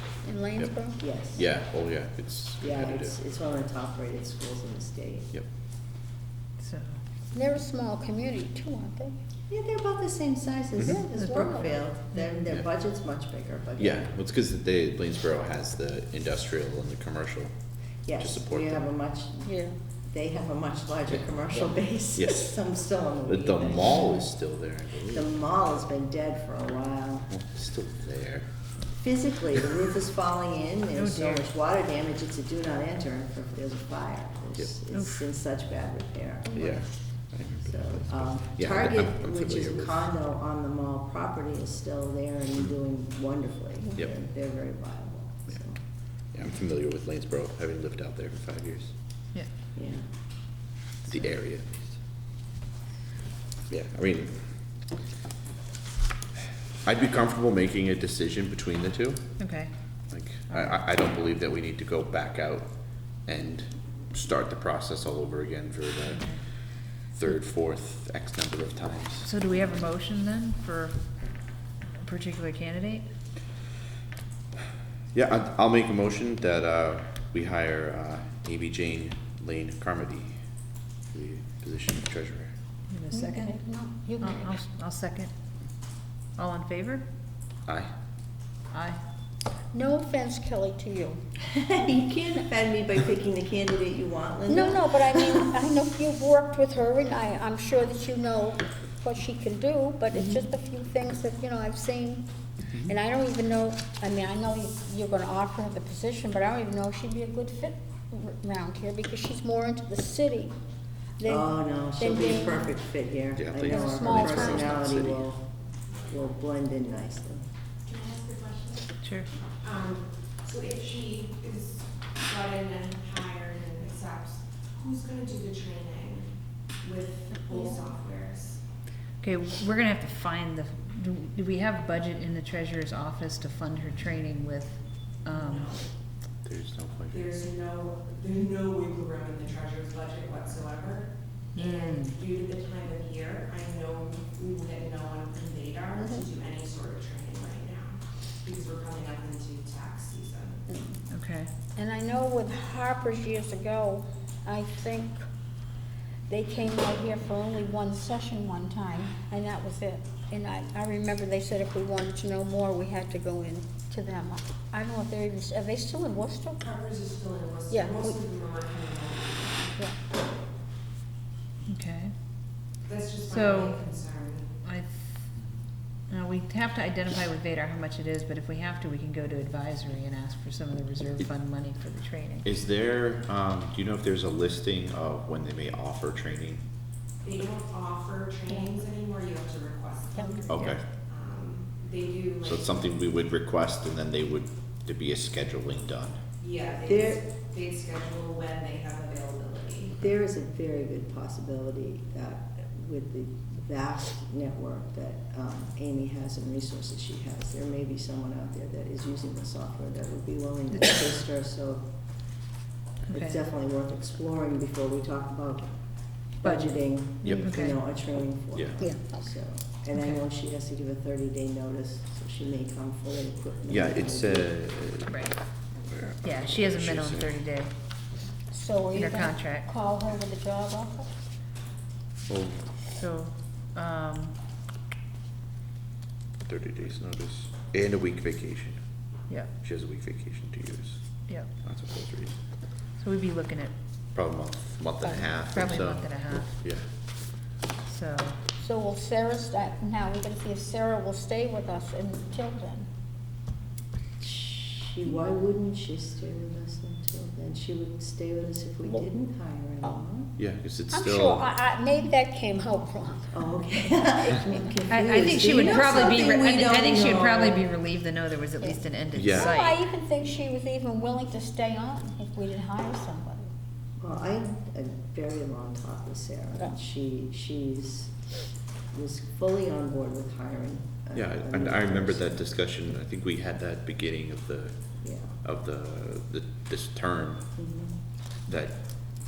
In Lanesboro? Yes. yeah, oh yeah, it's Yeah, competitive. it's, it's one of the top-rated schools in the state. Yep, So, They're a small community too, aren't they? Yeah, they're about the same size as, Mhm. as Yeah. Brookfield. Their, Yeah. their budget's much bigger, but. yeah, well, it's because they, Lanesboro has the industrial and the commercial. Yes, support we have a them. much, Yeah. they have a much larger Yeah. commercial base. Yes. Some still on the. But the weed. mall is still there, I Oh, The believe. mall has been dead for a while. Well, it's Still there. Physically, the roof is falling in, there's so dear. much water damage, it's a do not enter, and if there's a fire, it's, Yep. it's in such bad repair. Yeah. So, um, Yeah, I- Target, I'm- I'm which is familiar a with- Mm-hmm. condo on the mall property, is still there and doing wonderfully. Yep. They're- They're very viable, Yeah. so, Yeah, I'm familiar with Lanesboro, having lived out there for five years, yeah. yeah. the area. Yeah, I mean, I'd be comfortable making a decision between the two. Okay. Like, I, I, I don't believe that we need to go back out and start the process all over again for the third, fourth, X number of times. So do we have a motion then for a particular candidate? Yeah, I- I'll make a motion that, uh, we hire, uh, Amy Jane Lane Carmody for the position of treasurer. In a You got second? it. No, you I'll, got Uh-uh. I'll, it. I'll second. All in favor? Aye. Aye. No offense, Kelly, to you. You can't offend me by picking the candidate you want, Linda. No, no, but I mean, I know you've worked with her and I, I'm sure that you know what she can do, but Mm-hmm. it's just a few things that, you know, I've seen. And I don't even know, I mean, I know you- you're gonna offer her the position, but I don't even know if she'd be a good fit r- around here because she's more into the city than. Oh, no, she'll than be a being- perfect fit here. Yeah, I please. know her Small town. personality City. will, will blend in nicely. Can I ask a question? Sure. Um, so if she is brought in and hired and accepts, who's gonna do the training with both softwares? Okay, we're gonna have to find the, do, do we have budget in the treasurer's office to fund her training with, um, There's no point. There's no, there's no wiggle room in the treasurer's budget whatsoever. And due to the time of year, I know we will get no one from Vadar to do any sort of training right now, because we're coming up into tax season. okay. And I know with Harper's years ago, I think they came out here for only one session one time, and that was it. And I, I remember they said if we wanted to know more, we had to go in to them. I don't know if they're even, are they still in Worcester? Covers is still in Worcester, Yeah, we- most of them are coming home. Yeah. Okay. That's just my So- main concern. I, th- no, we have to identify with Vadar how much it is, but if we have to, we can go to advisory and ask for some of the reserve fund money for the training. Is there, um, do you know if there's a listing of when they may offer training? They don't offer trainings anymore, you have to request them. Yeah. Okay, Um, They do like. so it's something we would request and then they would, there'd be a scheduling done. Yeah, they, There- they schedule when they have availability. There is a very good possibility that with the vast network that um, Amy has and resources she has, there may be someone out there that is using the software that would be willing to assist her, so Okay. it's definitely worth exploring before we talk about budgeting, you Yep. know, a training for Yeah. her. Yeah. So, and I Okay. know she has to give a thirty-day notice, so she may come fully equipped. Yeah, it's, uh. Right, where- yeah, she has a She's minimum in- thirty day. So are In you her gonna contract. call her with a job offer? Well, So, um, thirty days notice and a week vacation. yeah, She has a week vacation to use. yeah, That's a full three. so we'd be looking at Probably a month, month and a half or probably a so. month and a half, Yeah. so, So will Sarah, sta- now we're gonna see if Sarah will stay with us until then. She, why wouldn't she stay with us until then? She would stay with us if we Well- didn't hire anyone. Yeah, cause it's I'm sure, still, I, I, maybe that came out wrong. Oh, okay. I'm confused. I, I think Do she you would know probably be, something re- we I think, I don't think she would probably know? be relieved to know there was at least an end in Yeah. No, I sight. even think she was even willing to stay on if we didn't hire somebody. Well, I had a very long talk with Sarah, Yeah. and she, she's, was fully on board with hiring. a- yeah, a and new I remember person. that discussion, I think we had that beginning of the, Yeah. of the, the, this term Mhm. that